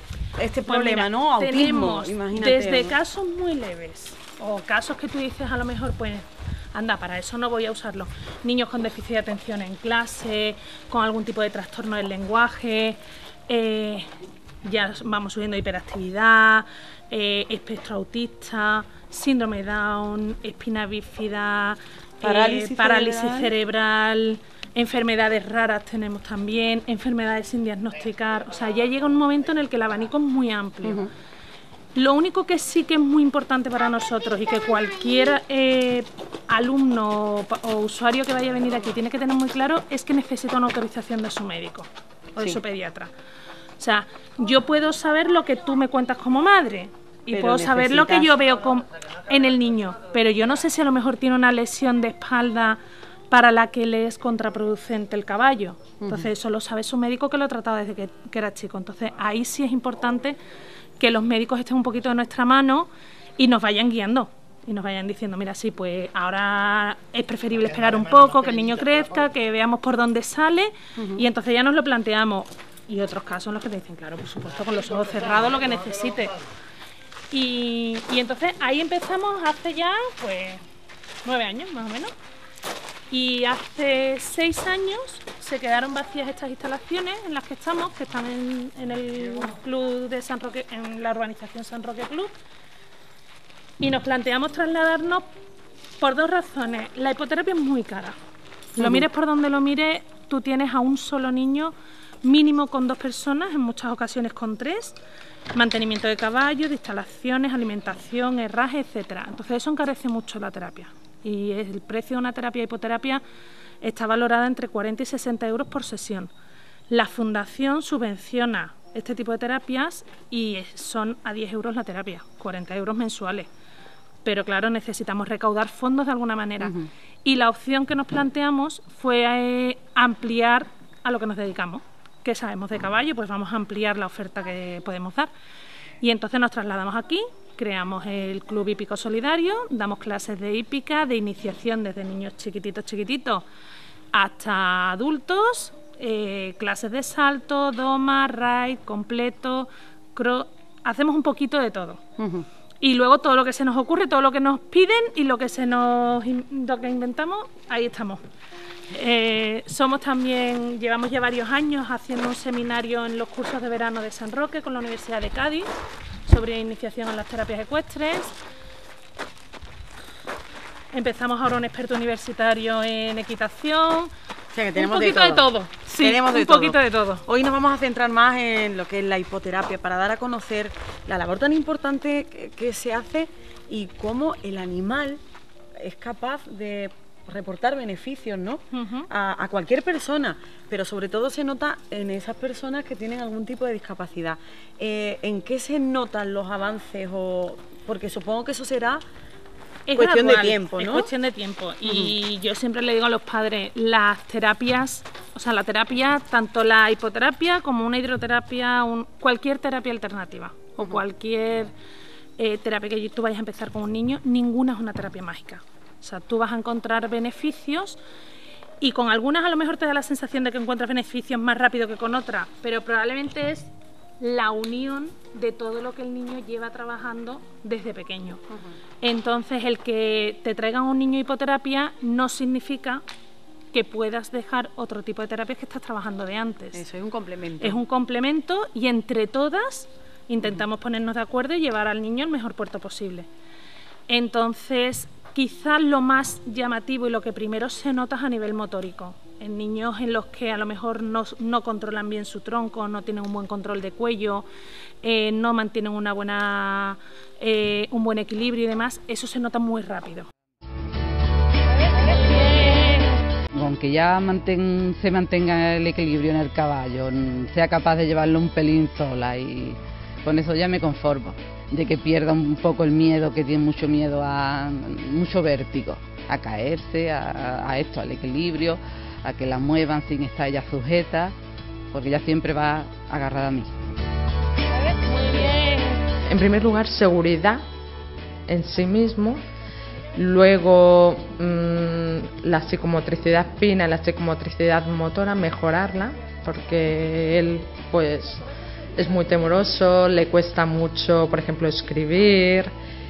este problema, ¿no? Autismo, Pues Tenemos imagínate. desde ¿no? casos muy leves o casos que tú dices a lo mejor pues anda, para eso no voy a usarlo. Niños con déficit de atención en clase, con algún tipo de trastorno del lenguaje, eh, ya vamos subiendo hiperactividad, eh, espectro autista, síndrome Down, espina bífida, eh, Parálisis cerebral. cerebral, enfermedades raras tenemos también, enfermedades sin diagnosticar. O sea, ya llega un momento en el que el abanico es muy amplio. Lo único que sí que es muy importante para nosotros y que cualquier eh, alumno o, usuario que vaya a venir aquí tiene que tener muy claro es que necesita una autorización de su médico o de Sí. su pediatra. O sea, yo puedo saber lo que tú me cuentas como madre y Pero puedo saber lo que yo veo com- en el niño, pero yo no sé si a lo mejor tiene una lesión de espalda para la que le es contraproducente el caballo. Entonces eso lo sabe su médico que lo ha tratado desde que, que era chico. Entonces ahí sí es importante que los médicos estén un poquito de nuestra mano y nos vayan guiando. Y nos vayan diciendo, mira, sí, pues ahora es preferible esperar un poco, que el niño crezca, que veamos por dónde sale, y entonces ya nos lo planteamos. Y otros casos en los que te dicen, claro, por supuesto, con los ojos cerrados, lo que necesite. Y, y entonces ahí empezamos hace ya, pues, nueve años más o menos. Y hace seis años se quedaron vacías estas instalaciones en las que estamos, que están en, en el club de San Roque, en la urbanización San Roque Club. Y nos planteamos trasladarnos por dos razones. La hipoterapia es muy cara. Lo mires por donde lo mires, tú tienes a un solo niño, mínimo con dos personas, en muchas ocasiones con tres, mantenimiento de caballo, de instalaciones, alimentación, herraje, etcétera. Entonces eso encarece mucho la terapia. Y el precio de una terapia hipoterapia está valorada entre 40 y 60 euros por sesión. La fundación subvenciona este tipo de terapias y son a 10 euros la terapia, 40 euros mensuales pero claro, necesitamos recaudar fondos de alguna manera. Y la opción que nos planteamos fue eh, ampliar a lo que nos dedicamos, qué sabemos de caballo, pues vamos a ampliar la oferta que podemos dar. Y entonces nos trasladamos aquí, creamos el Club Hípico Solidario, damos clases de hípica, de iniciación desde niños chiquititos, chiquititos, hasta adultos, eh, clases de salto, doma, ride, completo, hacemos un poquito de todo. Y luego todo lo que se nos ocurre, todo lo que nos piden y lo que se nos lo que inventamos, ahí estamos. Eh, somos también, llevamos ya varios años haciendo un seminario en los cursos de verano de San Roque con la Universidad de Cádiz sobre iniciación en las terapias ecuestres. Empezamos ahora un experto universitario en equitación. tenemos un poquito de todo. Sí, tenemos un poquito de todo. Hoy nos vamos a centrar más en lo que es la hipoterapia para dar a conocer la labor tan importante que se hace y cómo el animal es capaz de reportar beneficios, ¿no? a, cualquier persona, pero sobre todo se nota en esas personas que tienen algún tipo de discapacidad. Eh, ¿En qué se notan los avances? O, porque supongo que eso será cuestión de tiempo, ¿no? Es cuestión de tiempo. Y yo siempre le digo a los padres, las terapias, o sea, la terapia, tanto la hipoterapia como una hidroterapia, cualquier terapia alternativa o cualquier eh, terapia que tú vayas a empezar con un niño, ninguna es una terapia mágica. O sea, tú vas a encontrar beneficios y con algunas a lo mejor te da la sensación de que encuentras beneficios más rápido que con otras, pero probablemente es la unión de todo lo que el niño lleva trabajando desde pequeño. Entonces, el que te traigan un niño hipoterapia no significa que puedas dejar otro tipo de terapias que estás trabajando de antes. Eso es un complemento. Es un complemento y entre todas intentamos ponernos de acuerdo y llevar al niño al mejor puerto posible. Entonces, Quizás lo más llamativo y lo que primero se nota es a nivel motórico. En niños en los que a lo mejor no, controlan bien su tronco, no tienen un buen control de cuello, eh, no mantienen una buena, eh, un buen equilibrio y demás, eso se nota muy rápido. Aunque ya se mantenga el equilibrio en el caballo, sea capaz de llevarlo un pelín sola y con eso ya me conformo de que pierda un poco el miedo, que tiene mucho miedo a mucho vértigo, a caerse, a, esto, al equilibrio, a que la muevan sin estar ella sujeta, porque ella siempre va agarrada a mí. En primer lugar, seguridad en sí mismo, luego mm, la psicomotricidad fina, la psicomotricidad motora, mejorarla, porque él pues es muy temoroso, le cuesta mucho, por ejemplo, escribir.